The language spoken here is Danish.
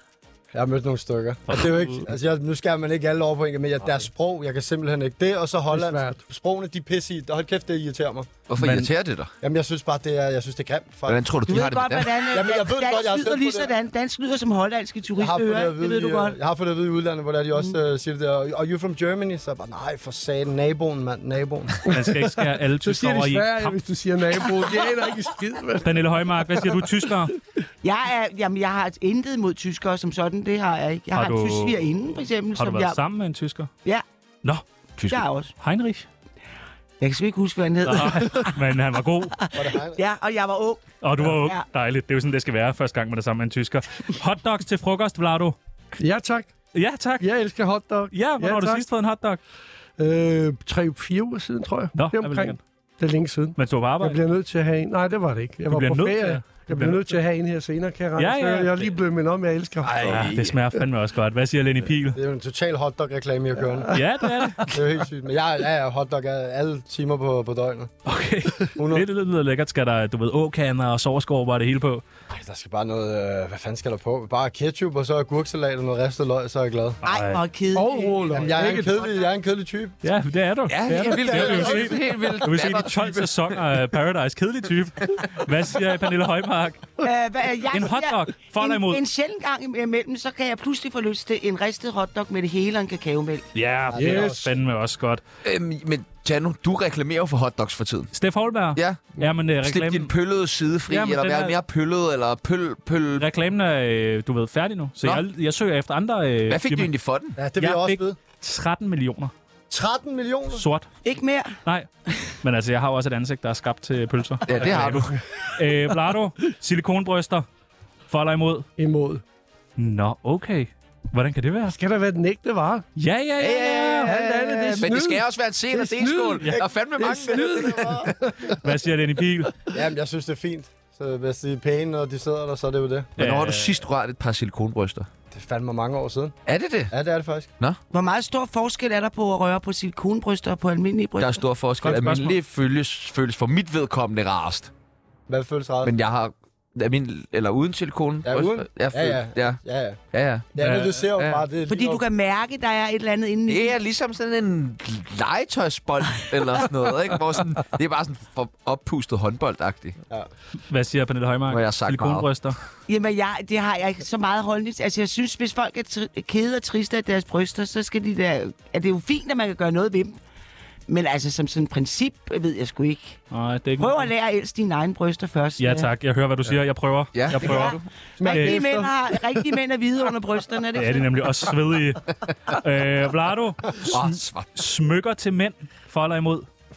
Jeg har mødt nogle stykker. Og det er jo ikke, altså, jeg, nu skal man ikke alle over på en, gang, men jeg, deres sprog, jeg kan simpelthen ikke det. Og så Holland. svært. Sprogene, de er pisse i. Hold kæft, det irriterer mig. Hvorfor Men- irriterer det dig? Jamen, jeg synes bare, det er, jeg synes, det er grimt. Faktisk. Hvordan tror du, Du de har ved det med godt, dem? hvordan øh, Jamen, jeg ved dansk godt, jeg har lyder selv lige fået det. sådan. Dansk lyder som hollandske Jeg har turister, fået det at det, vide, ved du i, godt. Mm. øh, Jeg har fået det at vide i udlandet, hvor det er, de også øh, siger det der. Are you from Germany? Så jeg bare, nej, for satan, naboen, mand, naboen. Man skal ikke skære alle Så siger tyskere over de i en Sverige, kamp. hvis du siger nabo. De aner ikke en skid, vel? Pernille Højmark, hvad siger du, tyskere? Jeg, er, jamen, jeg har intet mod tyskere som sådan, det har jeg ikke. Jeg Har har, har du- en tysk svigerinde, for eksempel. Har du som været jeg, sammen med en tysker? Ja. Nå, tysk? Jeg er også. Heinrich. Jeg kan sgu ikke huske, hvad han hed. Nej, men han var god. Var det Heinrich? Ja, og jeg var ung. Og du var ung. Ja. Dejligt. Det er jo sådan, det skal være første gang, man er sammen med en tysker. Hotdogs til frokost, Vlado. Ja, tak. Ja, tak. Jeg elsker hotdog. Ja, hvornår Ja, har du tak. sidst fået en hotdog? Øh, tre, fire uger siden, tror jeg. Nå, det er er vel omkring. Det er længe siden. Man tog på Jeg arbejde. bliver nødt til at have en. Nej, det var det ikke. Jeg var bliver på nødt til ferie. at- Jeg du bliver bliver nødt til at have en her senere, kan jeg regne. Ja, ja, Så Jeg er det- lige blevet mindet om, at jeg elsker hotdog. Ja, det smager fandme også godt. Hvad siger Lenny Pihl? Det er jo en total hotdog-reklame, jeg kører. Ja, det er det. Det er jo helt sygt. Men jeg jeg er hotdog er alle timer på, på døgnet. Okay. 100. Det, det lyder lækkert. Skal der, du ved, åkander og sovskorber og det hele på? Ej, der skal bare noget... Øh, hvad fanden skal der på? Bare ketchup og så agurksalat og noget ristet løg, så er jeg glad. Ej, hvor Og kedeligt. ruller. Jamen, jeg er en kedelig, jeg er en kedelig type. Ja, det er du. Ja, det er helt vildt. Det har vi Det jo er set. helt vildt. Du vil se de 12 sæsoner af Paradise. Kedelig type. Hvad siger Pernille Højmark? Øh, hvad- jeg- En hotdog. jeg- For eller en- imod? En sjældent gang imellem, så kan jeg pludselig få lyst til en ristet hotdog med det hele og en kakaomælk. Ja, det er Yes. også fandme også godt. Øhm, men Tjano, du reklamerer jo for hotdogs for tiden. Steff Holberg. Ja. Ja, men øh, Slip din reklamen, pøllede side fri, Jamen, eller den vær er- mere pøllet, eller pøl, pøl... reklamen er, øh, du ved, færdig nu. Så Nå. jeg, jeg søger efter andre... Øh, Hvad fik du firmaer. egentlig for den? Ja, det vil Jeg jeg, også fik- vide. 13 millioner 13 millioner? sort. Ikke mere. Nej, men altså, jeg har jo også et ansigt, der er skabt til pølser. Ja, det har du. Øh, Vlado, silikonbryster. For eller imod? Imod. Nå, okay. Hvordan kan det være? Skal der være den ægte vare? Ja, ja, ja, ja. ja. Alt andet, det er Men det snyd. skal også være en sen og Det er skål. Der er fandme mange. Hvad siger Lenny Pihl? Jamen, jeg synes, det er fint. Så hvis de er pæne, og de sidder der, så er det jo det. Hvornår har du Øh, sidst rørt et par silikonbryster? Det er fandme mange år siden. Er det det? Ja, det er det faktisk. Hvor meget stor forskel er der på at røre på silikonbryster og på almindelige Der er bryster? stor forskel. Godt spørgsmål. Almindelig føles, føles for mit vedkommende rarest. Hvad føles rart? Men jeg har... Almindelig, eller uden silikon. Ja, uden. Jeg Ja, ja. føler, ja, Ja, ja. ja, ja. Ja, men du ser jo Ja. bare, det er Fordi lige du kan mærke, der er et eller andet inde i. Det er ligesom sådan en legetøjsbold eller sådan noget, ikke? Hvor sådan, det er bare sådan for oppustet håndboldagtigt. Hvad siger Pernille Højmark? Hvor jeg har sagt Silikonbryster. Jamen, jeg, det har jeg ikke så meget holdning til. Altså, jeg synes, hvis folk er tri- kede og triste af deres bryster, så skal de der... Er det jo fint, at man kan gøre noget ved dem. Men altså, som sådan et princip, ved jeg sgu ikke. Nej, det er ikke Prøv at lære at elske dine egne bryster først. Ja, tak. Jeg hører, hvad du siger. Jeg prøver. Ja, jeg det prøver. Ja. Rigtige, efter. mænd har, rigtige mænd er hvide under brysterne, er det Det ikke er de sådan? nemlig også svedige. øh, Vlado, Åh, svar. smykker til mænd. For eller imod?